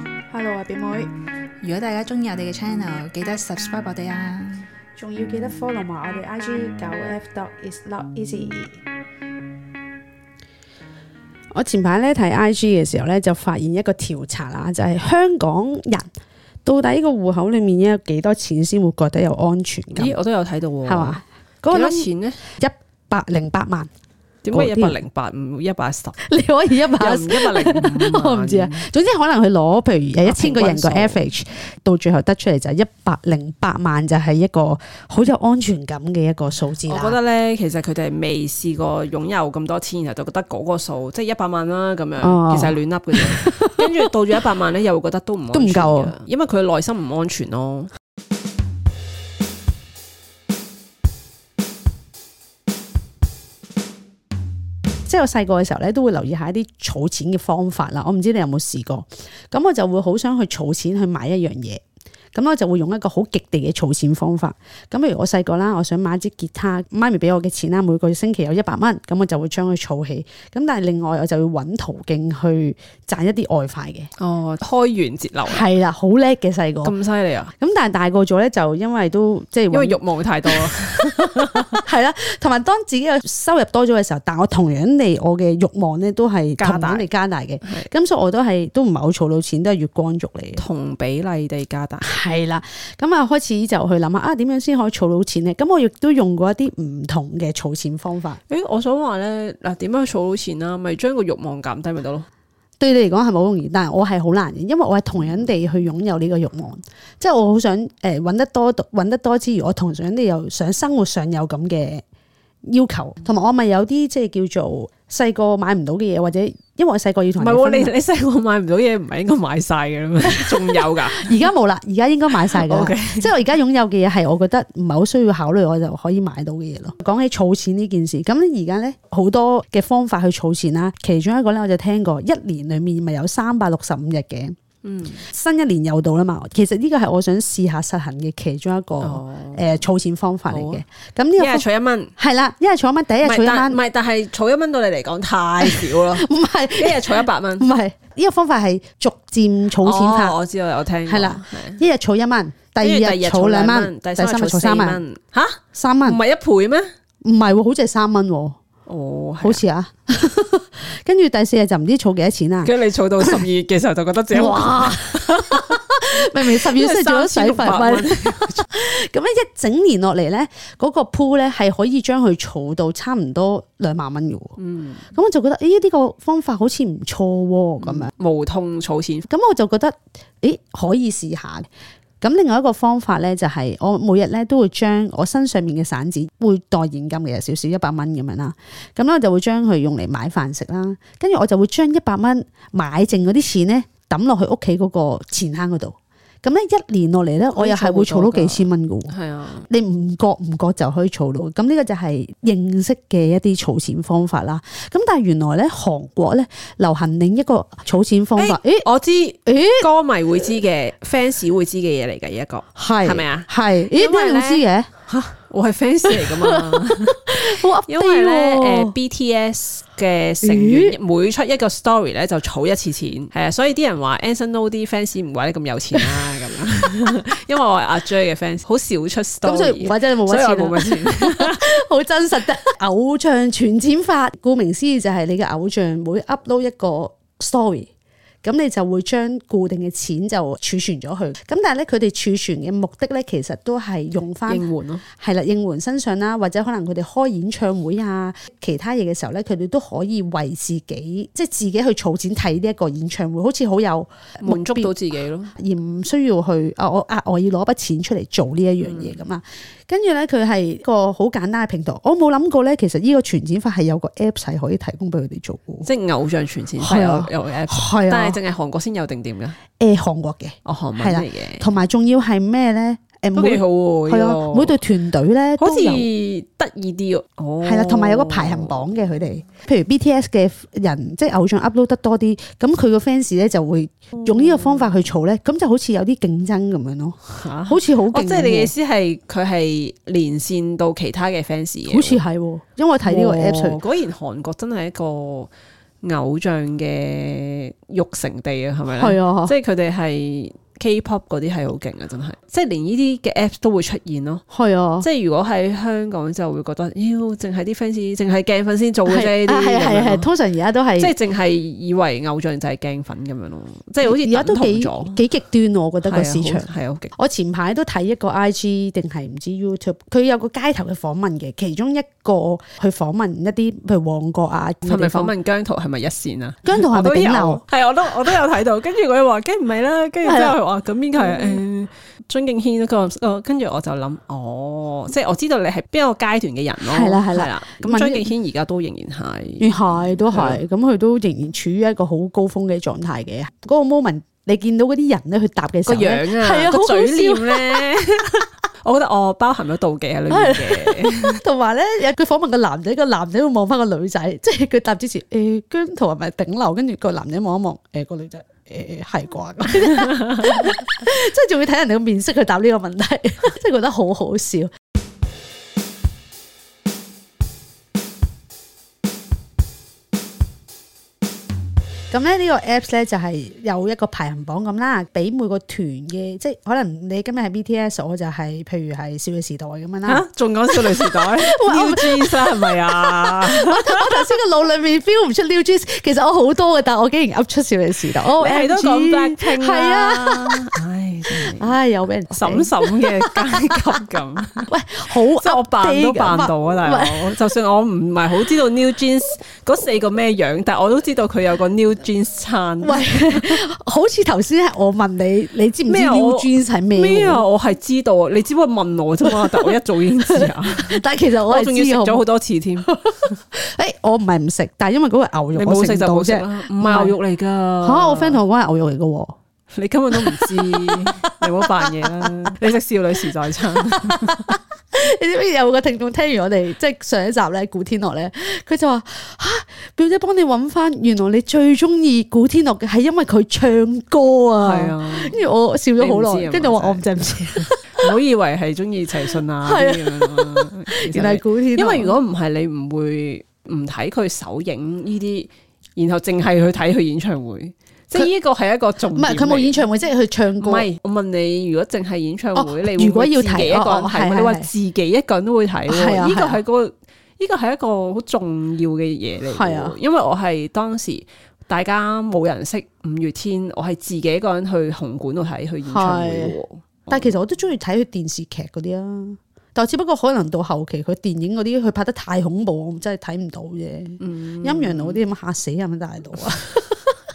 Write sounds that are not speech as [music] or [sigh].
Hello 啊，表妹，如果大家中意我哋嘅 channel，記得 subscribe 我哋啊！仲要記得 follow 埋我哋 IG 九 F dot is not easy。我前排咧睇 IG 嘅時候咧，就發現一個調查啦，就係、香港人到底個戶口裡面有幾多錢先會覺得有安全感，咦，我都有睇到喎，係？嘛？嗰嗰、個個粒一錢咧，百零八萬， [laughs] 點解嗰一百啲零八唔一百十，你可以一 [laughs] 又百唔一百零五？我唔知啊。總之可能佢攞，譬如有一千個人個平均 average，到最後得出嚟就係一百零八萬，就係一個好有安全感嘅一個數字我啦。覺得咧，其實佢哋係未試過擁有咁多錢，然後就覺得嗰個數即係一百萬啦咁樣，哦其實係亂笠嘅啫。 [laughs] 跟住到咗一百萬咧，又會覺得都唔安都唔全夠啊嘅，因為佢內心唔安全咯。即係我細個嘅時候咧，都會留意下一啲儲錢嘅方法啦。我唔知你有冇試過，咁我就會好想去儲錢去買一樣嘢。咁我就會用一個好極地嘅儲錢方法。咁譬如我細個啦，我想買支吉他，媽咪俾我嘅錢啦，每個星期有一百蚊，咁我就會將佢儲起。咁但係另外我就會揾途徑去賺一啲外快嘅。哦，開源節流啊係啦，好叻嘅細個。咁咁犀利啊！但係大個咗咧，就因為都即係因為揾慾望太多啊啦，係啦，同埋當自己嘅收入多咗嘅時候，但我同樣地我嘅慾望咧都係加同大樣地加大嘅，咁所以我都係都唔係好儲到錢，都係月光族嚟嘅。 [laughs] 同比例地加大。係啦，咁啊開始就去諗下啊點樣先可以儲到錢咧？咁我亦都用過一啲唔同嘅儲錢方法。誒，我想話咧，嗱點樣去儲到錢啦？咪將個慾望減低咪得咯。對你嚟講係咪好容易？但係我係好難嘅，因為我係同樣地去擁有呢個慾望，即係我好想誒揾、得多揾得多之餘，我同樣地又想生活上有咁嘅要求，同埋我咪有啲即係叫做細個買唔到嘅嘢，或者因為我細個要唔同係人哋喎，你分享你細個買唔到嘢，唔係應該買晒嘅咩？ [laughs] 仲 [laughs] 有㗎。而家冇啦，而家應該買晒㗎 [laughs] 啦 OK 即係我而家擁有嘅嘢係我覺得唔係好需要考慮，我就可以買到嘅嘢咯。講起儲錢呢件事，咁而家咧好多嘅方法去儲錢啦，其中一個咧我就聽過，一年裡面咪有三百六十五日嘅。嗯，新一年又到啦嘛，其實呢個係我想試下實行嘅其中一個哦，誒儲錢方法嚟好嘅啊。咁一呢個日方取一蚊，係啦，一日儲一蚊，第一日唔儲係一但唔蚊，係，但係儲一蚊對你嚟講太 [laughs] 少啦，唔係一日儲一百蚊唔。係呢個方法係逐漸儲錢哦法，我知道有聽過。係啦一日儲一蚊，第係，二跟住日儲兩蚊，第第三三日日儲儲三三蚊，蚊。吓，三蚊唔係一倍咩？唔係喎，好似係三蚊喎，哦，好似啊。 [laughs] 跟住第四日就唔知儲幾多錢啦。跟住你儲到十 [laughs] 二月嘅時候，就覺得自己 [laughs] 哇！明明十月先做咗洗費， 3600蚊喂咁咧一整年落嚟咧，嗰、個 pool 咧係可以將佢儲到差唔多兩萬蚊嘅喎。嗯，咁我就覺得，咦呢、個方法好似唔錯喎，咁樣。無痛儲錢。咁我就覺得，咦可以試下。咁另外一個方法咧，就係、我每日咧都會將我身上面嘅散紙會袋現金嘅，有少少一百蚊咁樣啦。咁咧我就會將佢用嚟買飯食啦，跟住我就會將一百蚊買剩嗰啲錢咧抌落去屋企嗰個錢坑嗰度。咁咧一年落嚟咧，我又係會儲到幾千蚊嘅喎。係啊，你唔覺唔覺就可以儲到。咁呢個就係認識嘅一啲儲錢方法啦。咁但係原來咧，韓國咧流行另一個儲錢方法，誒我知誒歌迷會知嘅，fans 會知嘅嘢嚟嘅，一個係係咪啊？係，咦因點為解你會知嘅？我係 fans 嚟噶嘛。好 update 因為呃咧，誒、喎 BTS 嘅成員每出一個 story 咧，就儲一次錢，係啊，所以啲人話 Anson Lo 啲 fans 唔怪你咁有錢啦，咁樣， [laughs] 因為我係阿 J 嘅 fans，好少出咁所 story，以或者你冇所以我乜錢冇啊乜錢， [laughs] 好真實嘅偶像存錢法，顧名思義就係你嘅偶像每 upload 一個 story，咁你就會將固定嘅錢就儲存咗佢。咁但係咧，佢哋儲存嘅目的咧，其實都係用翻應援咯，係啦，應援身上啦，或者可能佢哋開演唱會啊，其他嘢嘅時候咧，佢哋都可以為自己即係自己去儲錢睇呢一個演唱會，好似好有目滿足標到自己咯，而唔需要去啊，我額外要攞筆錢出嚟做呢一樣嘢嗯咁啊。跟住咧，佢係個好簡單嘅平台，我冇諗過咧，其實呢個存錢法係有個 app 係可以提供俾佢哋做嘅喎。即係偶像存錢係啊有有 app，係啊但，係淨係韓國先有定點㗎，誒韓國嘅，哦韓文係啦嚟嘅，同埋仲要係咩咧？誒都幾每好喎，係呢啊，個每隊團隊咧好似都有得意啲喎哦，係啦，同埋有個排行榜嘅佢哋，譬如 BTS 嘅人，即係偶像 upload 得多啲，咁佢個 fans 咧就會用呢個方法去儲咧，咁就好似有啲競爭咁樣咯，嚇好似好哦，勁喎。即係你嘅意思係佢係連線到其他嘅 fans 嘅喎，哦好似係喎，因為我睇呢個哇 app 上果然韓國真係一個偶像嘅育成地啊，係咪咧？係啊即係佢哋係 K-pop 嗰啲係好勁啊，真係，即係連呢啲嘅 Apps 都會出現咯。係啊，即係如果喺香港就會覺得，妖，淨係啲 fans，淨係鏡粉先做嘅啫，呢係啊係啲啊咁樣係啊，咯通常而家都係即係淨係以為偶像就係鏡粉咁樣咯，即係好似而家都等同幾咗幾極端喎，我覺得個係啊市場。好係啊好勁，我前排都睇一個 IG 定係唔知 YouTube，佢有個街頭嘅訪問嘅，其中一個去訪問一啲譬如旺角啊，係咪訪訪問問姜濤係咪一線啊？姜濤係咪頂有流？，係我都我都有睇到，跟住佢話，跟住唔係啦，跟住之後係佢話咁邊個係嗯誒張敬軒嗰個，哦跟住我就諗，哦，即係我知道你係邊一個階段嘅人咯，係啦係啦啦，問咁張敬軒而家都仍然係，啊亦係都係，咁佢都仍然處於一個好高峰嘅狀態嘅。嗰、個 moment 你見到嗰啲人咧，佢答嘅時個候咧，樣啊，係啊個好好嘴笑臉咧，我覺得我包含咗妒忌喺裏面嘅， [laughs] 同埋咧有佢訪問個男仔，個男仔會望翻個女仔， [laughs] 即係佢答之前，誒、姜濤係咪頂流？跟住個男仔望一望，誒、個女仔。誒係啩， [laughs] 咁即係仲會睇人哋個面色去答呢個問題， [laughs] 即係覺得好好笑。咁咧呢個 apps 咧就係有一個排行榜咁啦，俾每個團嘅，即係可能你今日係 BTS，我就係譬如係少女時代咁樣啦。嚇仲講少女時 [laughs] 代，New Jeans 啊係咪啊？我頭先個腦裏面 feel 唔出 New Jeans，其實我好多嘅，但我竟然噏出少女時代。 [laughs] 我你係都講 Blackpink 係啊，啊，唉，真係唉，有俾人嬸嬸嘅階級咁。喂，好即係我扮 update 都㗎扮到啊！大佬，就算我唔係好知道 New Jeans 嗰四個咩樣，但我都知道佢有個 New Jeans 餐。喂， [laughs] 好似頭先係我問你，你知唔知咩啊 New 我 Jeans 係咩？咩啊？？我係知道啊，你只不過問我啫嘛，但我一早已經知啊，但係其 [laughs] 實我我係仲知啊要食我咗好多次添。你誒，我唔係唔食，但係因為嗰個牛肉冇我食唔就到冇食啫。啦，唔係牛肉嚟噶。嚇！我 friend 同我講係牛肉嚟嘅喎。你根本都唔知，你唔好扮 [laughs] 嘢啦。你食少女時代餐，你知唔知有個聽眾聽完我哋即係上一集咧，古天樂咧，佢就話吓、表姐幫你揾翻，原來你最中意古天樂嘅係因為佢唱歌啊。係啊，跟住我笑咗好你耐，唔知啊嘛跟住我話我唔知唔知，唔好以為係中意齊信啊係啊啲咁樣啦。其實原來你係古天樂。因為如果唔係，你唔會唔睇佢首映呢啲，然後淨係去睇佢演唱會，即係呢個係一個重唔點嚟。係佢冇演唱會，即係佢唱歌唔。係，我問你，如果淨係演唱哦會，你會唔會如果要自己一個睇哦人哦睇，係你話係係自己一個人都會睇係喎，啊呢個係啊係個呢個係一個好重要嘅嘢嚟係喎啊。因為我係當時大家冇人識五月天，我係自己一個人去紅館度睇佢演唱會嘅喎。但係其實我都中意睇佢電視劇嗰啲啊。但係只不過可能到後期佢電影嗰啲，佢拍得太恐怖，我真係睇唔到啫。嗯陰陽路嗰啲咁嚇死人啊大佬啊！